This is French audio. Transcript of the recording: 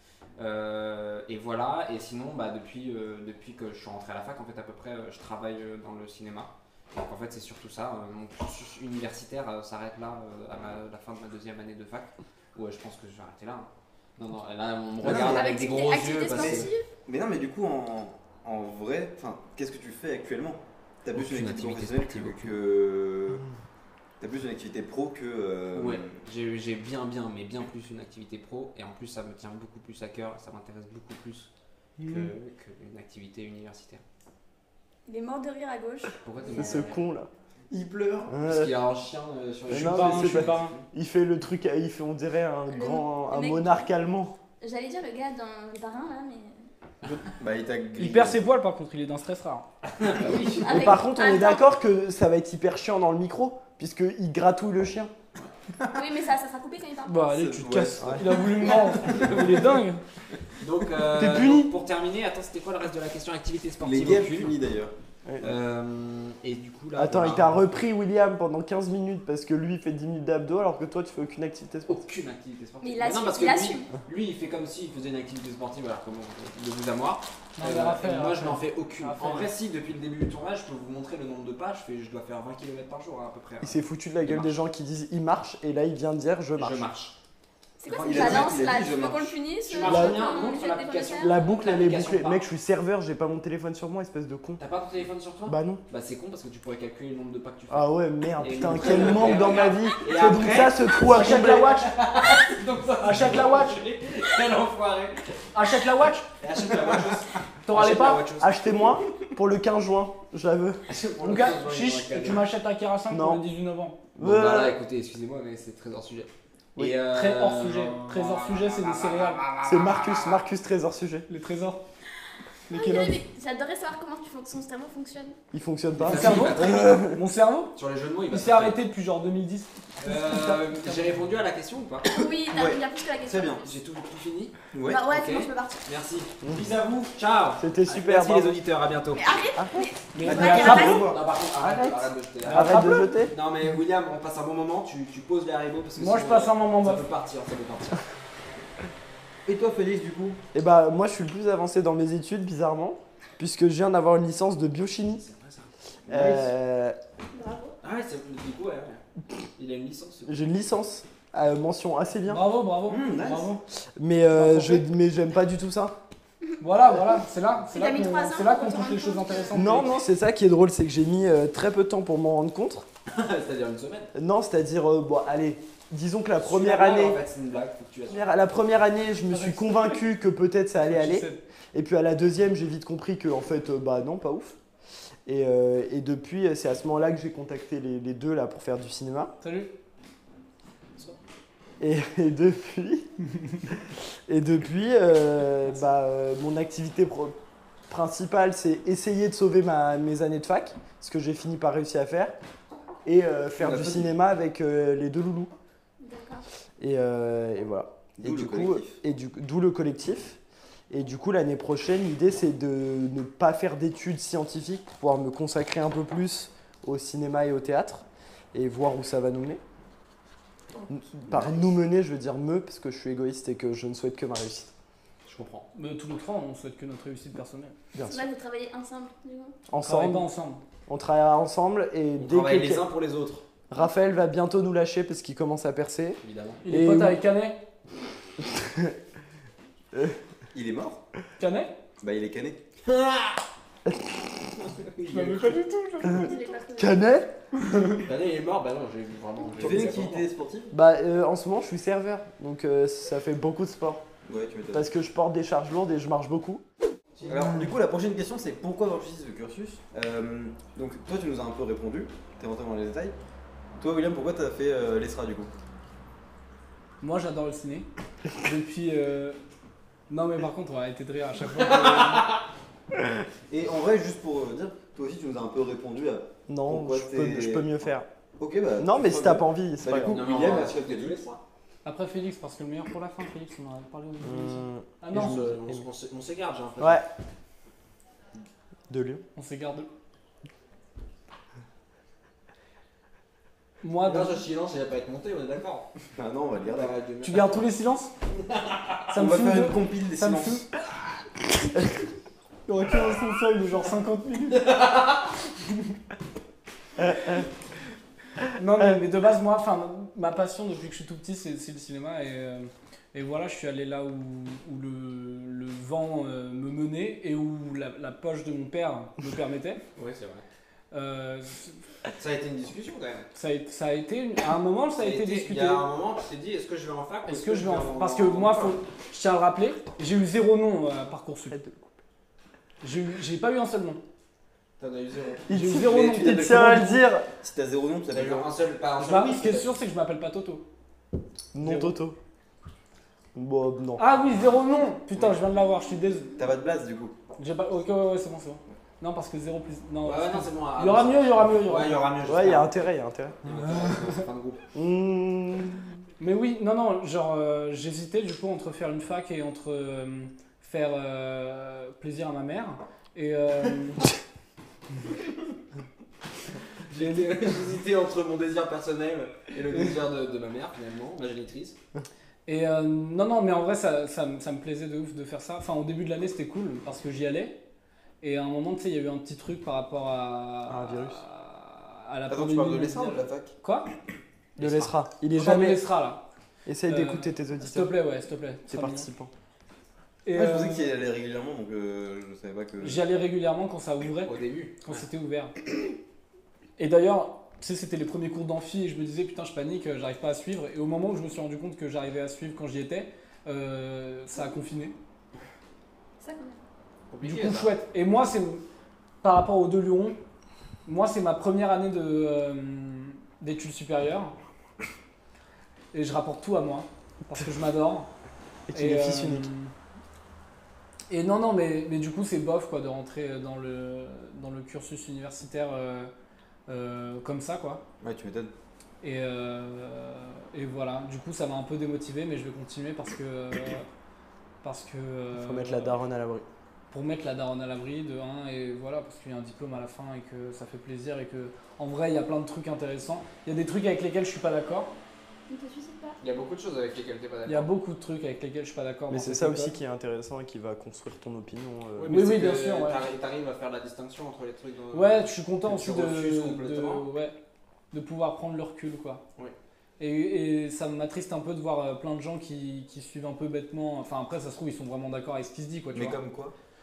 Euh, et voilà, et sinon, bah, depuis, euh, depuis que je suis rentré à la fac, en fait, à peu près, euh, je travaille euh, dans le cinéma. Donc, en fait, c'est surtout ça. Euh, Mon cursus universitaire euh, s'arrête là, euh, à ma- la fin de ma deuxième année de fac. Ouais, je pense que je vais arrêter là. hein. Non, non, là, on non, me regarde Avec avec des activité- gros activité yeux. parce que- sportive. Mais non, mais du coup, en, en vrai, enfin, qu'est-ce que tu fais actuellement T'as plus Aucune une activité activité Mm. professionnelle que, que, T'as plus une activité pro que. euh, Ouais, j'ai j'ai bien, bien, mais bien plus une activité pro, et en plus ça me tient beaucoup plus à cœur, ça m'intéresse beaucoup plus que- Mhm. qu'une activité universitaire. Il est mort de rire à gauche. Pourquoi t'es C'est ce con là. Il pleure. Parce qu'il y a un chien euh, sur le Je suis non, pas mais un, c'est je suis pas- pas un. Il fait le truc, à- il fait, on dirait un grand, le un mec- monarque allemand. J'allais dire le gars dans le barin là, mais. Bah, il t'a grillé. Il perd ses poils par contre, il est d'un stress rare. Mais Avec- par contre, on est Attends. d'accord que ça va être hyper chiant dans le micro, puisque il gratouille le chien. Oui, mais ça, ça sera coupé quand il parle. Bah allez, C'est- tu te ouais, casses. ouais. Il a voulu me mordre. Il est dingue. Donc, euh, T'es puni. donc, pour terminer, attends, c'était quoi le reste de la question Activité Les sportive gays aucune. punis d'ailleurs. Euh, et du coup, là. Attends, voilà. il t'a repris William pendant 15 minutes parce que lui il fait 10 minutes d'abdos alors que toi tu fais aucune activité sportive. Aucune activité sportive. Mais il Mais assume, non, parce que il lui, assume. lui, il fait comme s'il faisait une activité sportive, alors que bon, de vous à moi. Non, Euh, mais Raphaël, et moi, je Raphaël. n'en fais aucune. Raphaël. En vrai, si, depuis le début du tournage, je peux vous montrer le nombre de pas. Je, fais, je dois faire 20 km par jour, hein, à peu près. Il s'est foutu de la Il gueule marche. des gens qui disent il marche et là il vient de dire je marche. Je marche. C'est quoi Il cette a dit- balance il a là dit, Tu je veux qu'on le marche. punisse Tu euh, marches veux bien, qu'on montre lui jette des l'application. volontaires La boucle elle est L'application bouclée. part. Mec, je suis serveur, j'ai pas mon téléphone sur moi, espèce de con. T'as pas ton téléphone sur toi Bah non. Bah, c'est con parce que tu pourrais calculer le nombre de pas que tu fais. Ah ouais, merde, Et putain, oui. quel manque dans ma vie. Et C'est donc après- ça ce trou à chaque la watch. Donc, ça, À chaque la watch. Quel enfoiré À chaque la watch, Et Achète la watch aussi. t'en râlais Achète la pas watch aussi. Achetez-moi pour le 15 juin, je la veux. Achète- Ah, Mon gars, chiche, tu m'achètes un Kera 5 pour Non. le 18 novembre. Bon, bah là, Euh. écoutez, excusez-moi, mais c'est très hors sujet. Oui, Et, euh, très hors sujet. Très hors sujet, c'est des céréales. Ah. C'est Marcus, Marcus Trésor Sujet. Les trésors. Les Ah, kebabs. mais J'adorerais savoir comment tu fon- son cerveau fonctionne. Il fonctionne pas. Mon ça, cerveau il va Mon cerveau Sur les jeux de mots, il va Il s'est arrêté depuis genre 2010. Euh, J'ai répondu à la question ou pas Oui, t'as- Ouais. il y a plus que la question. Très bien. J'ai tout, tout fini. Ouais. Bah ouais, Ok. sinon je peux partir. Merci. Mmh. Bisous à vous. Ciao. C'était super. Merci les bravo. auditeurs, à bientôt. Mais arrête Mais Ouais, mais il y a attrape- pas- Non, par contre, arrête, Arrête. arrête de jeter la- Arrête de jeter. Non mais William, on passe un bon moment, tu, tu poses les haribots parce que Moi je sinon, passe un ça moment peut bof. partir, ça peut partir. Et toi, Félix, du coup Et bah moi je suis le plus avancé dans mes études bizarrement puisque je viens d'avoir une licence de biochimie. C'est vrai ça. Euh, Bravo. Ah ouais, c'est du coup ouais, ouais. Il a une licence. ce- j'ai une licence à mention assez bien Bravo, bravo. Mmh, nice. Bravo. mais euh, Pas je mais j'aime pas du tout ça. Voilà, voilà, c'est là, c'est Il a là mis qu'on trois ans c'est là pour qu'on se compte les rendre choses compte que- intéressantes. Non non, c'est ça qui est drôle, c'est que j'ai mis euh, très peu de temps pour m'en rendre compte. C'est-à-dire une semaine. Non, c'est-à-ir euh, bon allez, disons que la première Suis-la-moi, année En fait, c'est une blague, faut que tu assumes. la première année, je me suis convaincu que peut-être ça allait aller. C'est- Et puis à la deuxième, j'ai vite compris que en fait, euh, bah non, pas ouf. Et, euh, et depuis, euh, c'est à ce moment-là que j'ai contacté les, les deux là pour faire du cinéma. Salut. Et, et depuis, et depuis, euh, bah, euh, mon activité pro- principale, c'est essayer de sauver ma- mes années de fac, ce que j'ai fini par réussir à faire, et euh, faire On a du pas dit. cinéma avec euh, les deux loulous. D'accord. Et, euh, et voilà. Et D'où du le coup, collectif. et du- d'où le collectif. Et du coup, l'année prochaine, l'idée c'est de ne pas faire d'études scientifiques pour pouvoir me consacrer un peu plus au cinéma et au théâtre et voir où ça va nous mener. N- Par nous mener, je veux dire me, parce que je suis égoïste et que je ne souhaite que ma réussite. Je comprends. Mais tous les trois, on souhaite que notre réussite personnelle. Bien C'est sûr. vrai, vous travaillez ensemble, du coup. Ensemble. Ensemble, ensemble. on travaillera ensemble et On dès travaille que les uns pour les autres, Raphaël va bientôt nous lâcher parce qu'il commence à percer. évidemment. Il est Et pote oui. avec Canet. Il est mort Canet Bah, il est cané. Euh, Je l'ai pas trouvé. Canet L'année il est mort, bah non, j'ai vraiment. Tu fais une activité sportive Bah euh, en ce moment, je suis serveur, donc euh, ça fait beaucoup de sport. Ouais, tu m'étonnes. parce que je porte des charges lourdes et je marche beaucoup. Alors, du coup, la prochaine question, c'est pourquoi franchir ce cursus Euh, Donc, toi, tu nous as un peu répondu, t'es rentré dans les détails. Toi, William, pourquoi t'as fait euh, l'ESRA du coup Moi j'adore le ciné. Depuis. euh, Non mais par contre on va arrêter de rire à chaque fois. que- Et en vrai, juste pour euh, dire, toi aussi, tu nous as un peu répondu à. Non, Pourquoi je peux, t'es- je peux mieux faire. Ok, bah. Non, mais si t'as pas envie, c'est Bah, du pas coup, grave. Non, mais on William, va- a fait tous les trois. Après Félix, parce que le meilleur pour la fin, Félix, on en a parlé au début. de l'émission. Hum, Ah non, on se- Et on se- on se- on s'écarte, j'ai l'impression. Mmh, ouais. De Lyon. on s'égarde. Moi, dans- Non, ce Ah, silence, il va pas être monté, on est d'accord. Bah, Ah non, on va le garder. tu gardes tous les silences Ça on me va fume faire de- une compile des Ça me silences. fume. Il y aurait qu'un responsable de genre 50 minutes. non, mais, mais de base, moi, enfin, ma passion depuis que je suis tout petit, c'est c'est le cinéma. Et, euh, et voilà, je suis allé là où, où le, le vent euh, me menait et où la, la poche de mon père me permettait. Oui, c'est vrai. Euh, Ça a été une discussion quand même. ça, a, été- ça a été, une- à un moment, ça a été Il discuté. y a un moment, tu t'es dit, est-ce que je vais en faire ou Est-ce que je vais en Parce que en- moi, faut... je tiens à le rappeler, j'ai eu zéro nom à Parcoursup. J'ai eu- j'ai pas eu un seul nom. T'en as eu zéro. J'ai eu zéro nom. Si t'as zéro nom, tu T'as eu t'appelles un seul, pas un Je seul. m'arrive, ce qui est sûr, bah c'est que je m'appelle pas Toto. Non, Toto. Bon, non. Ah oui, zéro nom Putain, je viens de l'avoir, je suis désolé. T'as pas de place du coup J'ai pas. Ok, ouais, ouais, c'est bon, c'est bon. Non, parce que zéro plus. Non, Ouais, ouais, non, c'est bon, Il y aura ah, mieux, il y aura mieux, il y aura Ouais, il y aura mieux, Ouais, il y a intérêt, il y a intérêt. Mmh. Mais oui, non, non, genre euh, j'hésitais du coup entre faire une fac et entre euh, faire euh, plaisir à ma mère. Et. euh, J'étais- J'hésitais entre mon désir personnel et le désir de, de ma mère, finalement, ma génitrice. Et euh, non, non, mais en vrai, ça, ça, me- ça me plaisait de ouf de faire ça. Enfin, au début de l'année, c'était cool parce que j'y allais. Et à un moment, tu sais, il y a eu un petit truc par rapport Ah, à. un virus À, à la Attends, tu pandémie parles de l'ESRA ou de mondiale. la fac Quoi De l'ESRA. Il est Je parle de jamais. l'ESRA, là. Essaye Euh, d'écouter tes S'il auditeurs. te plaît, ouais, s'il te plaît. Tes Cinq minutes. participants. Et, Moi, je euh, pensais qu'il y allait régulièrement, donc euh, je savais pas que. J'y allais régulièrement quand ça ouvrait. Au début. Quand c'était ouvert. Et d'ailleurs, tu sais, c'était les premiers cours d'amphi et je me disais, putain, je panique, euh, j'arrive pas à suivre. Et au moment où je me suis rendu compte que j'arrivais à suivre quand j'y étais, euh, ça a confiné. Ça, quand même. Du Compliqué, coup, ça. chouette. Et moi, c'est par rapport aux deux Lurons, moi, c'est ma première année de, euh, d'études supérieures. Et je rapporte tout à moi, parce que je m'adore. Et euh, qu'il est fils unique. Et non, non, mais, mais du coup, c'est bof quoi, de rentrer euh, dans le, dans le cursus universitaire euh, euh, comme ça, quoi. Ouais, tu m'étonnes. Et, euh, et voilà, du coup, ça m'a un peu démotivé, mais je vais continuer parce que. euh, parce que. Il faut euh, mettre la daronne à l'abri. pour mettre la daronne à l'abri de 1 et voilà parce qu'il y a un diplôme à la fin et que ça fait plaisir et que en vrai il y a plein de trucs intéressants il y a des trucs avec lesquels je suis pas d'accord Ne te suicide pas. Il y a beaucoup de choses avec lesquelles t'es pas il y a d'accord. beaucoup de trucs avec lesquels je suis pas d'accord Mais dans c'est cette ça aussi école. qui est intéressant et qui va construire ton opinion. euh. Oui, oui, bien sûr, ouais. T'arrives t'arrives à faire la distinction entre les trucs. dont- ouais je suis content que aussi tu de, refuses de, complètement. ouais, de pouvoir prendre le recul quoi Oui. et, et ça m'attriste un peu de voir euh, plein de gens qui, qui suivent un peu bêtement enfin après ça se trouve ils sont vraiment d'accord avec ce qui se dit quoi tu Mais vois. comme quoi